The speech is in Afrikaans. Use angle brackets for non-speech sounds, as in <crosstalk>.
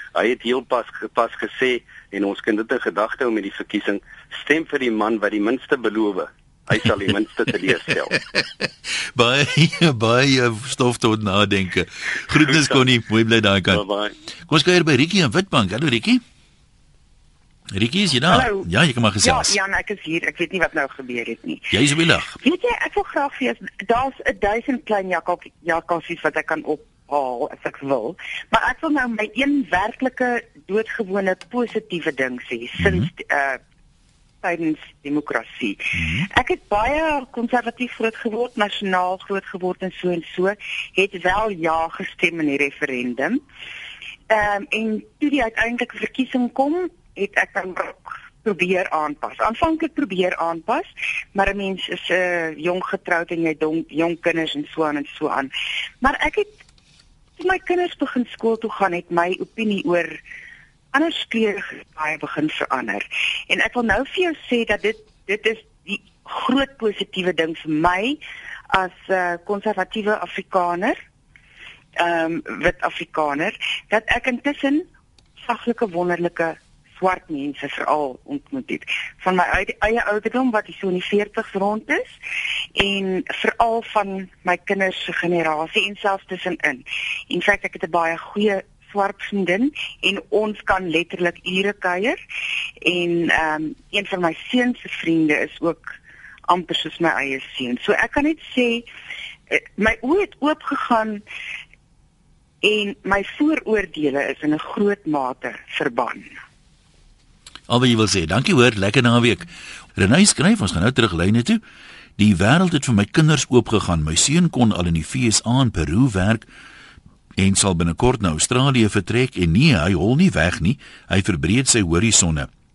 Hy het heel pas pas gesê en ons kan dit in gedagte hou met die verkiesing, stem vir die man wat die minste beloof hy sal die minste teleurstel. <laughs> baie baie stof tot nadenke. Groetnis Connie, mooi bly daai kant. Bye bye. Kom ons kuier by Rikie in Witbank. Hallo Rikie. Rikie, is jy daar? Ja, jy kan maar gesels. Ja, ja, ek is hier. Ek weet nie wat nou gebeur het nie. Jy is welig. Weet jy, ek wil graag vir jou daar's 'n duisend klein jakkal jakkalsies wat ek kan op haal as ek wil. Maar ek wil nou my een werklike doodgewone positiewe ding sê mm -hmm. sinds uh tydens demokrasie. -hmm. Ek het baie konservatief groot geword, nasionaal groot geword en so en so, het wel ja gestem in die referendum. Ehm um, en toe die uiteindelike verkiesing kom, het ek dan probeer aanpas. Aanvanklik probeer aanpas, maar 'n mens is 'n uh, jong getroud en jy dom jong kinders en so aan en so aan. Maar ek het toe my kinders begin skool toe gaan, het my opinie oor ander kleure baie begin verander. En ek wil nou vir jou sê dat dit dit is die groot positiewe ding vir my as 'n uh, konservatiewe Afrikaner. Ehm um, wit Afrikaner dat ek intussen saglike wonderlike swart mense veral ontmoet het van my eie ouderdom wat so in die 40s rond is en veral van my kinders se generasie en selfs tussenin. In feite ek het 'n baie goeie swart vriendin en ons kan letterlik ure kuier en ehm um, een van my seuns se vriende is ook amper soos my eie seun. So ek kan net sê eh, my oë het oop gegaan en my vooroordeele is in 'n groot mate verban. Albe jy wil sê, dankie hoor, lekker naweek. Renée skryf ons gaan nou terug lyne toe. Die wêreld het vir my kinders oopgegaan. My seun kon al in die FSA in Peru werk en sal binnekort na Australië vertrek en nee, hy hol nie weg nie. Hy verbreed sy horisonne.